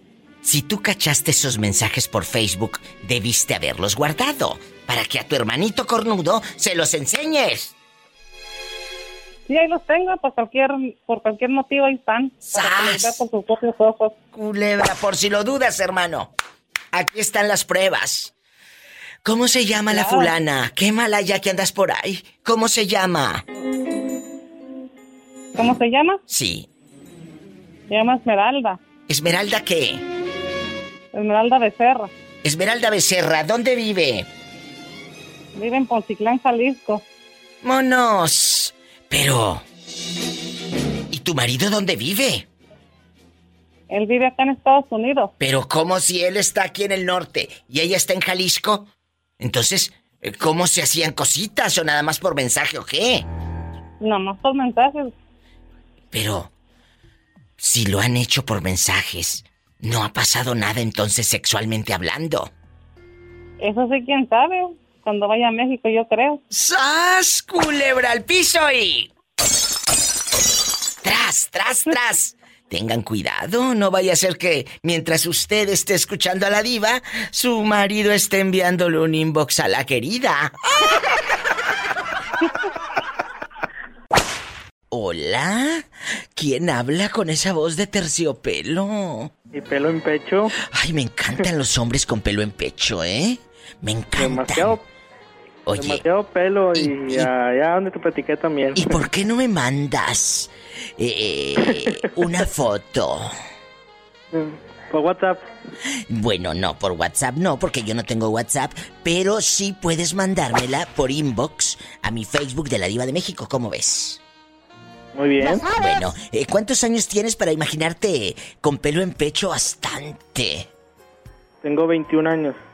Si tú cachaste esos mensajes por Facebook, debiste haberlos guardado para que a tu hermanito cornudo se los enseñes. Sí, ahí los tengo, por cualquier, por cualquier motivo ahí están. Que por sus propios ojos. Culebra, por si lo dudas, hermano. Aquí están las pruebas. ¿Cómo se llama la fulana? Qué mala ya que andas por ahí. ¿Cómo se llama? ¿Cómo se llama? Sí. Se llama Esmeralda. ¿Esmeralda qué? Esmeralda Becerra. Esmeralda Becerra, ¿dónde vive? Vive en Ponciclán, Jalisco. ¡Monos! Pero... ¿Y tu marido dónde vive? Él vive acá en Estados Unidos. Pero ¿cómo si él está aquí en el norte y ella está en Jalisco? Entonces, ¿cómo se hacían cositas o nada más por mensaje o qué? Nada más por mensajes. Pero, si lo han hecho por mensajes, no ha pasado nada entonces sexualmente hablando. Eso sí, quién sabe. Cuando vaya a México, yo creo. ¡Sas! Culebra al piso y. ¡Tras, tras, tras! Tengan cuidado, no vaya a ser que mientras usted esté escuchando a la diva, su marido esté enviándole un inbox a la querida. Hola, ¿quién habla con esa voz de terciopelo? ¿Y pelo en pecho? Ay, me encantan los hombres con pelo en pecho, ¿eh? Me encantan. Demasiado, Oye, demasiado pelo y, allá donde te platiqué también. ¿y por qué no me mandas eh, una foto? Por WhatsApp. Bueno, no, por WhatsApp no, porque yo no tengo WhatsApp, pero sí puedes mandármela por inbox a mi Facebook de la Diva de México, ¿cómo ves? Muy bien. Bueno, eh, ¿cuántos años tienes para imaginarte con pelo en pecho bastante? Tengo 21 años.